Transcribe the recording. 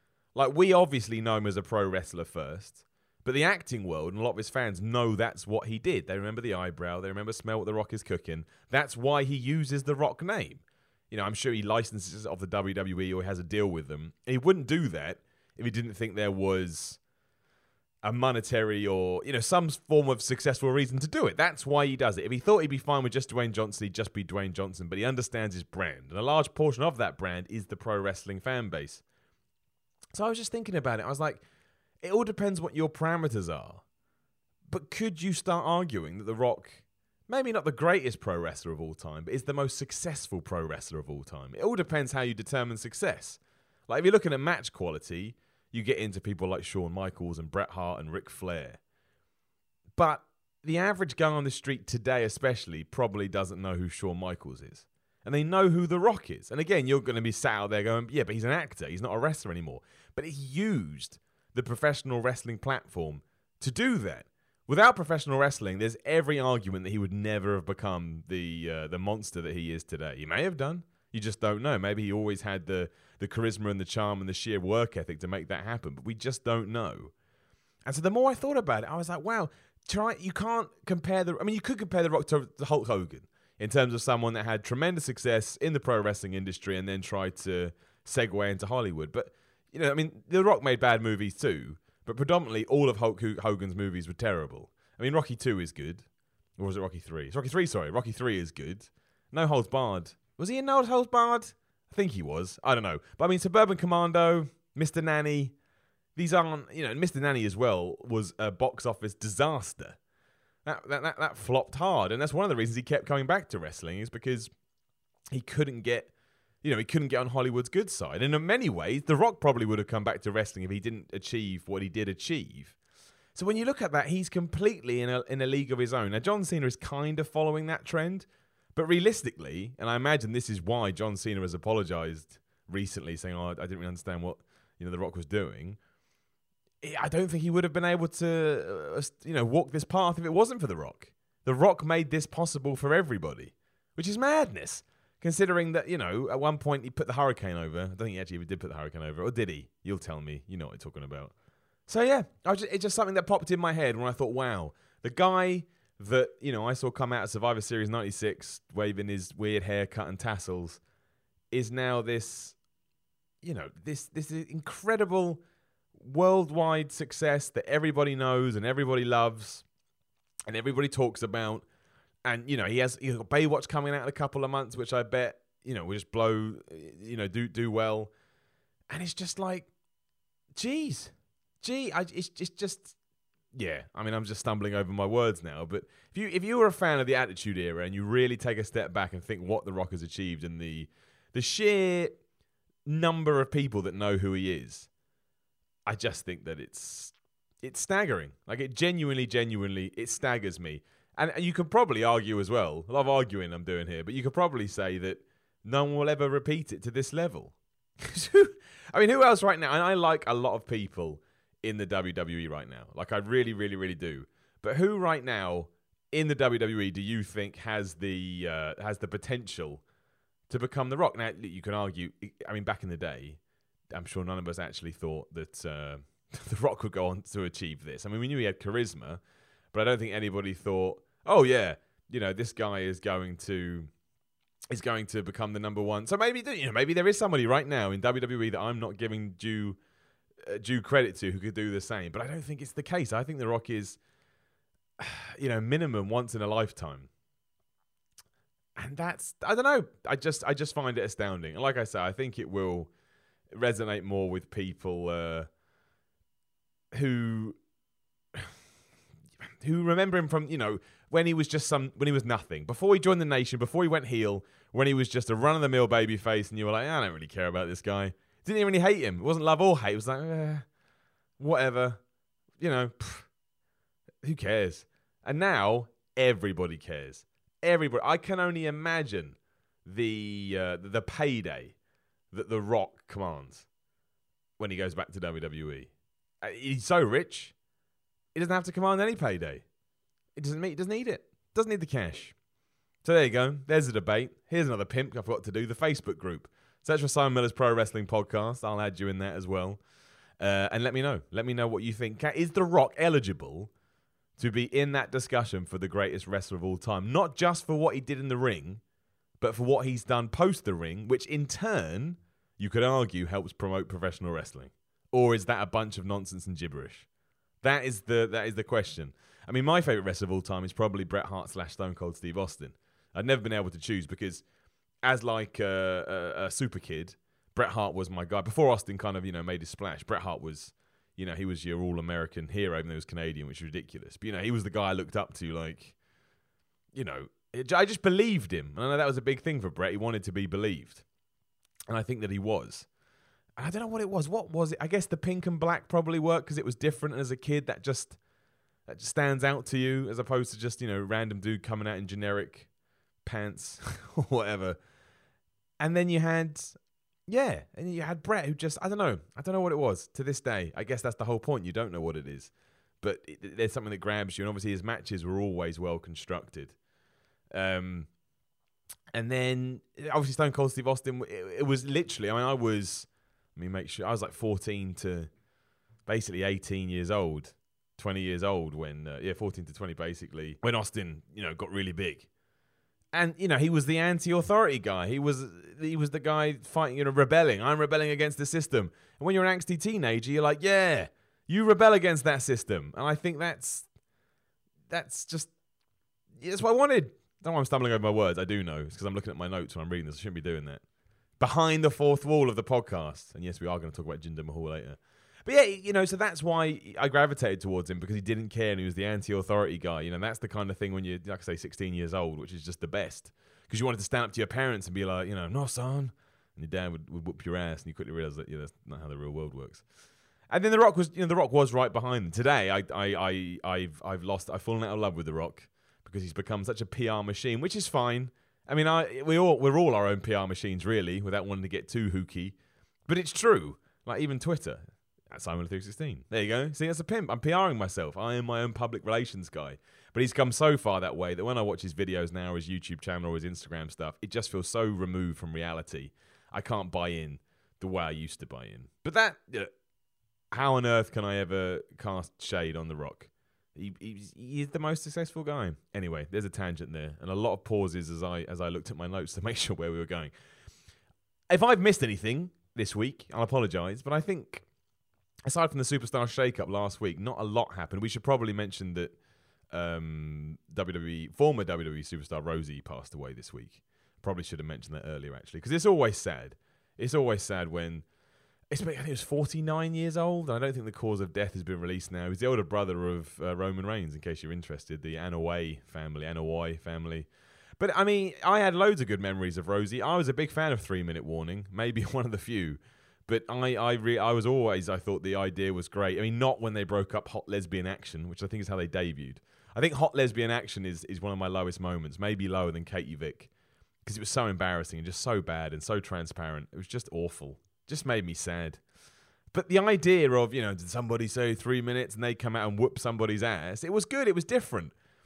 Like, we obviously know him as a pro wrestler first, but the acting world and a lot of his fans know that's what he did. They remember the eyebrow, they remember smell what The Rock is cooking. That's why he uses The Rock name. You know, I'm sure he licenses of the WWE or he has a deal with them. He wouldn't do that if he didn't think there was a monetary or you know some form of successful reason to do it. That's why he does it. If he thought he'd be fine with just Dwayne Johnson, he'd just be Dwayne Johnson. But he understands his brand, and a large portion of that brand is the pro wrestling fan base. So I was just thinking about it. I was like, it all depends what your parameters are. But could you start arguing that The Rock, maybe not the greatest pro wrestler of all time, but is the most successful pro wrestler of all time? It all depends how you determine success. Like if you're looking at match quality, you get into people like Shawn Michaels and Bret Hart and Ric Flair. But the average guy on the street today, especially, probably doesn't know who Shawn Michaels is. And they know who The Rock is. And again, you're going to be sat out there going, yeah, but he's an actor. He's not a wrestler anymore. But he used the professional wrestling platform to do that. Without professional wrestling, there's every argument that he would never have become the uh, the monster that he is today. He may have done. You just don't know. Maybe he always had the the charisma and the charm and the sheer work ethic to make that happen, but we just don't know. And so the more I thought about it, I was like, wow, try you can't compare the I mean you could compare the rock to, Hulk Hogan in terms of someone that had tremendous success in the pro wrestling industry and then tried to segue into Hollywood. But you know, I mean, The Rock made bad movies too, but predominantly all of Hulk Hogan's movies were terrible. I mean, Rocky 2 is good. Or was it Rocky 3? It's Rocky 3, sorry. Rocky 3 is good. No Holds Barred was he in Holds Barred? I think he was. I don't know. But I mean, Suburban Commando, Mr. Nanny, these aren't, you know, Mr. Nanny as well was a box office disaster. That, that, that, that flopped hard. And that's one of the reasons he kept coming back to wrestling is because he couldn't get, you know, he couldn't get on Hollywood's good side. And in many ways, The Rock probably would have come back to wrestling if he didn't achieve what he did achieve. So when you look at that, he's completely in a, in a league of his own. Now, John Cena is kind of following that trend. But realistically, and I imagine this is why John Cena has apologized recently, saying, "Oh, I didn't really understand what you know The Rock was doing." I don't think he would have been able to, uh, you know, walk this path if it wasn't for The Rock. The Rock made this possible for everybody, which is madness. Considering that, you know, at one point he put the hurricane over. I don't think he actually did put the hurricane over, or did he? You'll tell me. You know what I'm talking about. So yeah, just, it's just something that popped in my head when I thought, wow, the guy that you know I saw come out of Survivor Series '96, waving his weird haircut and tassels, is now this, you know, this this incredible worldwide success that everybody knows and everybody loves, and everybody talks about. And you know, he has he's got Baywatch coming out in a couple of months, which I bet you know will just blow, you know, do do well. And it's just like, geez, gee, I, it's, it's just yeah, I mean, I'm just stumbling over my words now. But if you if you were a fan of the Attitude Era and you really take a step back and think what The Rock has achieved and the the sheer number of people that know who he is, I just think that it's it's staggering. Like it genuinely, genuinely, it staggers me. And you can probably argue as well. Lot of arguing I'm doing here, but you could probably say that no one will ever repeat it to this level. I mean, who else right now? And I like a lot of people in the WWE right now. Like I really, really, really do. But who right now in the WWE do you think has the uh, has the potential to become The Rock? Now you can argue. I mean, back in the day, I'm sure none of us actually thought that uh, The Rock would go on to achieve this. I mean, we knew he had charisma, but I don't think anybody thought, oh yeah, you know, this guy is going to is going to become the number one. So maybe you know, maybe there is somebody right now in WWE that I'm not giving due due credit to who could do the same. But I don't think it's the case. I think The Rock is, you know, minimum once in a lifetime. And that's I don't know. I just I just find it astounding. And like I say, I think it will resonate more with people uh, who who remember him from you know when he was just some when he was nothing before he joined the nation before he went heel when he was just a run of the mill baby face and you were like I don't really care about this guy didn't even really hate him. It wasn't love or hate. It was like, eh, whatever. You know, pff, who cares? And now everybody cares. Everybody. I can only imagine the uh, the payday that The Rock commands when he goes back to WWE. Uh, he's so rich, he doesn't have to command any payday. He doesn't need, doesn't need it. Doesn't need the cash. So there you go. There's a debate. Here's another pimp I forgot to do the Facebook group. Search for Simon Miller's Pro Wrestling Podcast. I'll add you in there as well. Uh, and let me know. Let me know what you think. Is The Rock eligible to be in that discussion for the greatest wrestler of all time? Not just for what he did in the ring, but for what he's done post the ring, which in turn, you could argue, helps promote professional wrestling. Or is that a bunch of nonsense and gibberish? That is the that is the question. I mean, my favorite wrestler of all time is probably Bret Hart slash Stone Cold Steve Austin. I've never been able to choose because as like a, a, a, super kid, Bret Hart was my guy. Before Austin kind of, you know, made his splash, Bret Hart was, you know, he was your all American hero, even though he was Canadian, which is ridiculous. But, you know, he was the guy I looked up to, like, you know, it, I just believed him. And I know that was a big thing for Bret. He wanted to be believed. And I think that he was. And I don't know what it was. What was it? I guess the pink and black probably worked because it was different And as a kid. That just that just stands out to you as opposed to just, you know, random dude coming out in generic pants or whatever. And then you had, yeah, and you had Bret who just, I don't know, I don't know what it was to this day. I guess that's the whole point. You don't know what it is, but it, there's something that grabs you. And obviously, his matches were always well constructed. Um, and then obviously Stone Cold Steve Austin. It, it, was literally. I mean, I was. Let me make sure. I was like 14 to basically 18 years old, 20 years old when uh, yeah, 14 to 20 basically when Austin you know got really big and you know he was the anti-authority guy. He was he was the guy fighting, you know, rebelling. I'm rebelling against the system. And when you're an angsty teenager, you're like, yeah, you rebel against that system. And I think that's that's just that's what I wanted. I don't know why I'm stumbling over my words. I do know it's because I'm looking at my notes when I'm reading this. I shouldn't be doing that. Behind the fourth wall of the podcast, and yes, we are going to talk about Jinder Mahal later. But yeah, you know, so that's why I gravitated towards him because he didn't care and he was the anti-authority guy. You know, that's the kind of thing when you're, like I say, 16 years old, which is just the best. Because you wanted to stand up to your parents and be like, you know, no, son. And your dad would, would whoop your ass, and you quickly realize that you know, that's not how the real world works. And then the Rock was, you know, the Rock was right behind them. Today, I, I, I, I've, I've lost, I've fallen out of love with the Rock because he's become such a PR machine, which is fine. I mean, I, we all, we're all our own PR machines, really, without wanting to get too hooky. But it's true. Like even Twitter, at Simon316. There you go. See, that's a pimp. I'm PRing myself. I am my own public relations guy. But he's come so far that way that when I watch his videos now, his YouTube channel or his Instagram stuff, it just feels so removed from reality. I can't buy in the way I used to buy in. But that, uh, how on earth can I ever cast shade on The Rock? He, he's, he's the most successful guy. Anyway, there's a tangent there, and a lot of pauses as I as I looked at my notes to make sure where we were going. If I've missed anything this week, I'll apologise. But I think, aside from the superstar shake-up last week, not a lot happened. We should probably mention that um, WWE former WWE superstar Rosey passed away this week. Probably should have mentioned that earlier, actually, because it's always sad. It's always sad when I think he was 49 years old. I don't think the cause of death has been released now. He's the older brother of uh, Roman Reigns, in case you're interested, the Anoa'i family, Anoa'i family. But I mean, I had loads of good memories of Rosey. I was a big fan of Three Minute Warning, maybe one of the few. But I, I, re- I was always, I thought the idea was great. I mean, not when they broke up Hot Lesbian Action, which I think is how they debuted. I think Hot Lesbian Action is, is one of my lowest moments, maybe lower than Katie Vick, because it was so embarrassing and just so bad and so transparent. It was just awful. Just made me sad. But the idea of, you know, did somebody say three minutes and they come out and whoop somebody's ass? It was good. It was different.